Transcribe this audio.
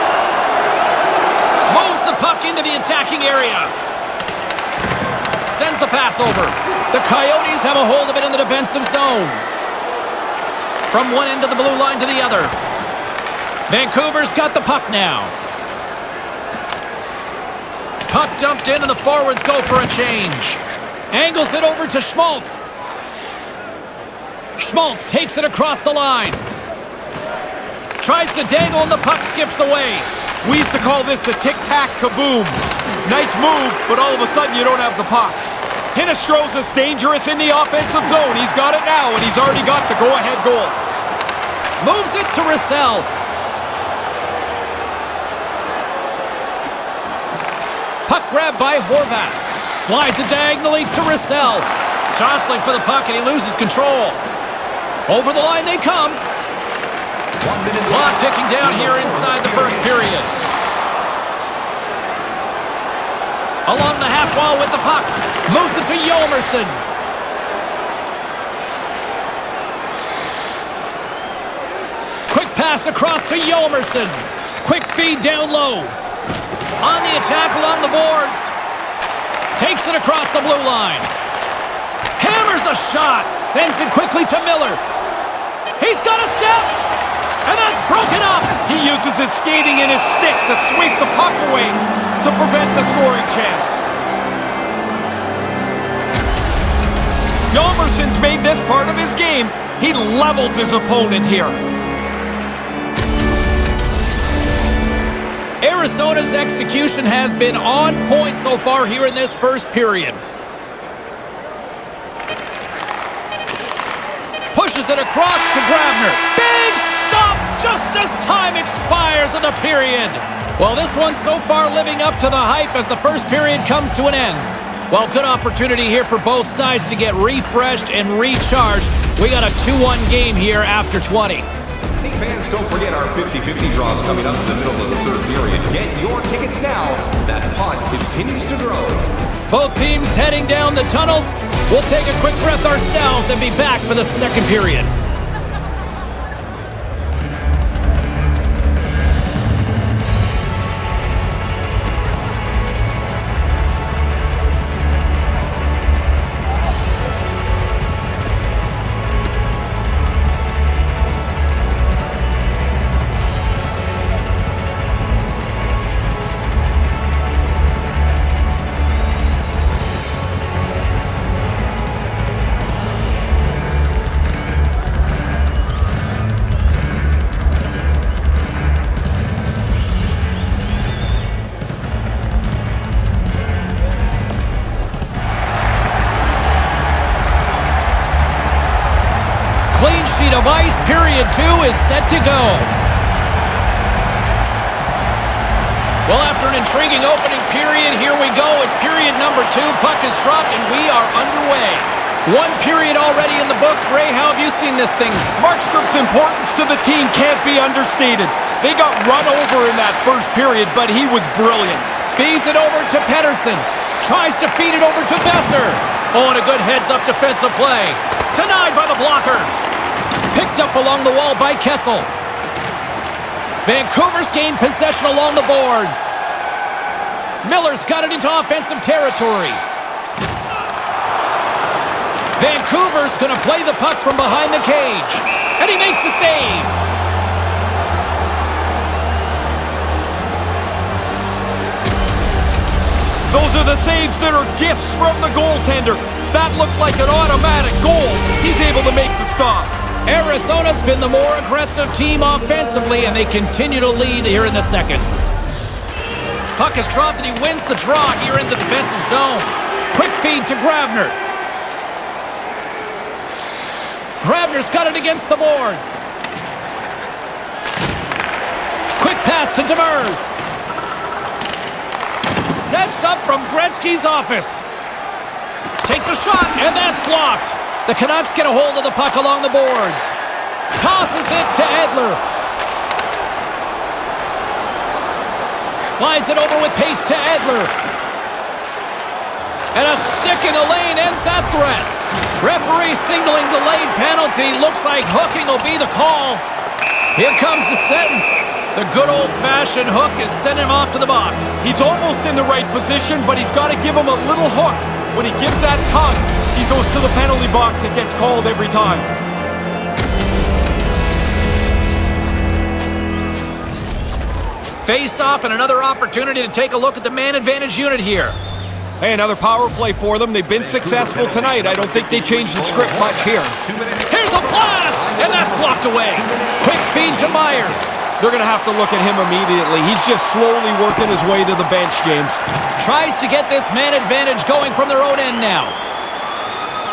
Moves the puck into the attacking area. Sends the pass over. The Coyotes have a hold of it in the defensive zone. from one end of the blue line to the other. Vancouver's got the puck now. Puck dumped in and the forwards go for a change. Angles it over to Schmaltz. Schmaltz takes it across the line. Tries to dangle and the puck skips away. We used to call this the tic-tac kaboom. Nice move, but all of a sudden you don't have the puck. Hinostroza's dangerous in the offensive zone. He's got it now, and he's already got the go-ahead goal. Moves it to Roussel. Puck grab by Horvat. Slides it diagonally to Roussel. Jostling for the puck, and he loses control. Over the line they come. One minute Clock ticking down here inside the first period. Along the half wall with the puck. Moves it to Hjalmarsson. Quick pass across to Hjalmarsson. Quick feed down low. On the attack along the boards. Takes it across the blue line. Hammers a shot. Sends it quickly to Miller. He's got a step. And that's broken up. He uses his skating and his stick to sweep the puck away to prevent the scoring chance. Hjalmarsson's made this part of his game. He levels his opponent here. Arizona's execution has been on point so far here in this first period. Pushes it across to Grabner. Big stop just as time expires in the period. Well, this one so far living up to the hype as the first period comes to an end. Well, good opportunity here for both sides to get refreshed and recharged. We got a 2-1 game here after 20. Fans, don't forget our 50-50 draws coming up in the middle of the third period. Get your tickets now. That pot continues to grow. Both teams heading down the tunnels. We'll take a quick breath ourselves and be back for the second period. Intriguing opening period, here we go. It's period number two. Puck is dropped, and we are underway. One period already in the books. Ray, how have you seen this thing? Markstrom's importance to the team can't be understated. They got run over in that first period, but he was brilliant. Feeds it over to Pettersson. Tries to feed it over to Boeser. Oh, and a good heads-up defensive play. Denied by the blocker. Picked up along the wall by Kessel. Vancouver's gained possession along the boards. Miller's got it into offensive territory. Vancouver's going to play the puck from behind the cage. And he makes the save. Those are the saves that are gifts from the goaltender. That looked like an automatic goal. He's able to make the stop. Arizona's been the more aggressive team offensively, and they continue to lead here in the second. Puck is dropped, and he wins the draw here in the defensive zone. Quick feed to Grabner. Grabner's got it against the boards. Quick pass to Demers. Sets up from Gretzky's office. Takes a shot, and that's blocked. The Canucks get a hold of the puck along the boards. Tosses it to Edler. Slides it over with pace to Edler. And a stick in the lane ends that threat. Referee signaling delayed penalty. Looks like hooking will be the call. Here comes the sentence. The good old-fashioned hook is sending him off to the box. He's almost in the right position, but he's got to give him a little hook. When he gives that tug, he goes to the penalty box and gets called every time. Face off and another opportunity to take a look at the man advantage unit here. Hey, another power play for them. They've been successful tonight. I don't think they changed the script much here. Here's a blast, and that's blocked away. Quick feed to Myers. They're going to have to look at him immediately. He's just slowly working his way to the bench, James. Tries to get this man advantage going from their own end now.